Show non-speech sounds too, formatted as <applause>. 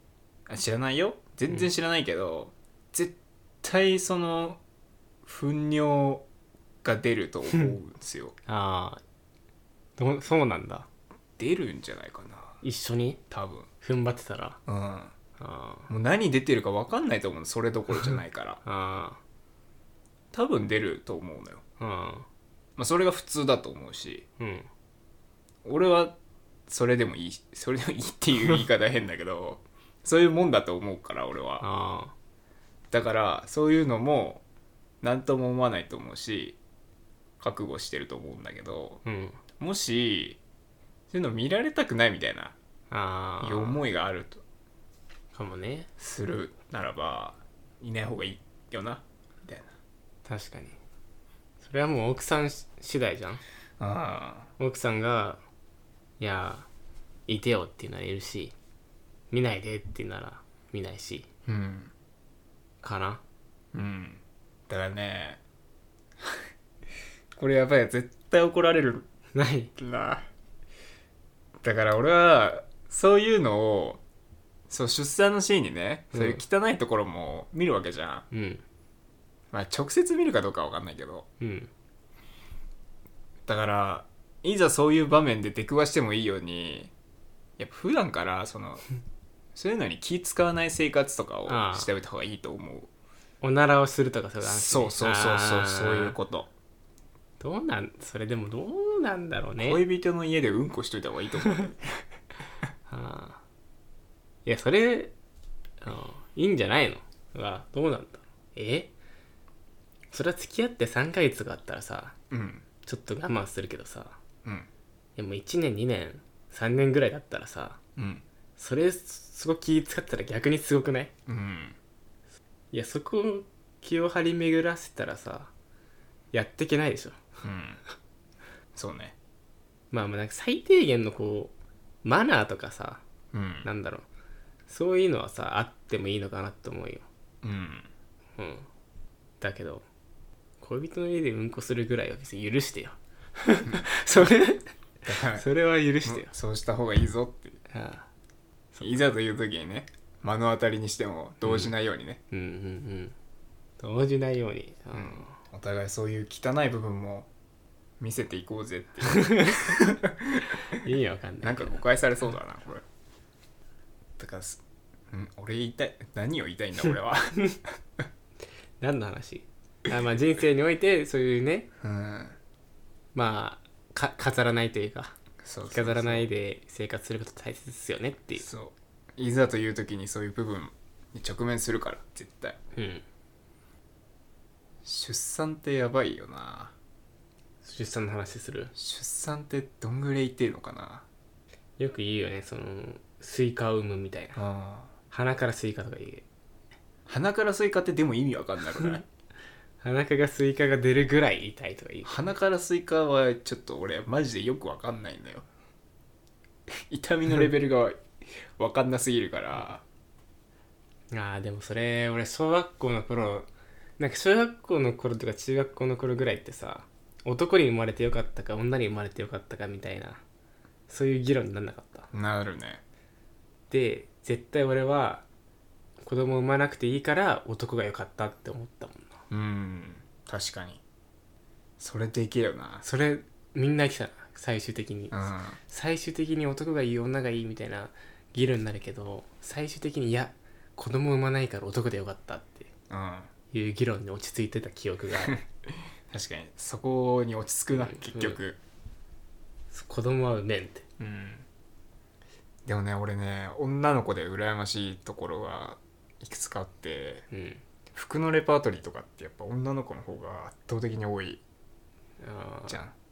あ知らないよ全然知らないけど、絶対その糞尿が出ると思うんですよああどうそうなんだ出るんじゃないかな一緒に多分踏ん張ってたらうんあーもう何出てるか分かんないと思うのそれどころじゃないからあ多分出ると思うのよーまあそれが普通だと思うしうんうん俺はそれでもいいしそれでもいいっていう言い方変だけど <laughs> そういうもんだと思うから俺はあだからそういうのも何とも思わないと思うし覚悟してると思うんだけどあうんもしそういうの見られたくないみたいなああいう思いがあるとかもねするならばいない方がいいよなみたい確かにそれはもう奥さんし次第じゃんなあ奥さんが「いやいてよ」っていうならいるし「見ないで」っていうなら見ないしーうんかなうんだからね <laughs> これやばい絶対怒られるないなだから俺はそういうのをそう出産のシーンにねそういう汚いところも見るわけじゃん、うんまあ、直接見るかどうかは分かんないけどうんだからいざそういう場面で出くわしてもいいようにやっぱ普段からそ <laughs> のそういうのに気使わない生活とかをああしておいた方がいいと思うおならをするとかそういう話そうそうそうそあうーそういうことどうなんそれでもどうなんだろうね恋人の家でうんこしといた方がいいと思うあーいやそれあーいいんじゃないのがどうなんだえそれは付き合って3ヶ月とかあったらさうんちょっと我慢するけどさうんでも1年2年3年ぐらいだったらさうんそれすごい気使ったら逆にすごくないうんいやそこを気を張り巡らせたらさやってけないでしょうんそうねまあまあなんか最低限のこうマナーとかさうん <laughs> なんだろうそういうのはさあってもいいのかなって思うようんうんだけど恋人の家でうんこするぐらいは別に許してよ <laughs> それだからそれは許してようん、そうした方がいいぞってああいざという時にね目の当たりにしても動じないようにね、うんうんうん動じないように、うんお互いそういう汚い部分も見せていこうぜっていう意味わかんなないんか誤解されそうだなこれだからす、うん、俺言いたい何を言いたいんだ俺 <laughs> は何の話あまあ人生においてそういうねうんまあか飾らないというかそうそうそう飾らないで生活すること大切ですよねっていうそういざという時にそういう部分に直面するから絶対うん出産ってやばいよな出産の話する出産ってどんぐらいいってるのかなよく言うよねそのスイカを産むみたいなあ鼻からスイカとか言う鼻からスイカってでも意味わかんな <laughs> くない鼻からスイカが出るぐらい痛いとか言う鼻からスイカはちょっと俺マジでよくわかんないんだよ <laughs> 痛みのレベルがわかんなすぎるからあーでもそれ俺小学校の頃なんか小学校の頃とか中学校の頃ぐらいってさ男に生まれてよかったか女に生まれてよかったかみたいなそういう議論にならなかったなるねで絶対俺は子供産まなくていいから男がよかったって思ったもんなうん確かにそれできるよなそれみんな来たな最終的に、うん最終的に男がいい女がいいみたいな議論になるけど最終的にいや子供産まないから男でよかったってうんいう議論に落ち着いてた記憶がある確かにそこに落ち着くなうん結局子供は産めんってうん、でもね俺ね女の子で羨ましいところがいくつかあってうん服のレパートリーとかってやっぱ女の子の方が圧倒的に多いあーじゃん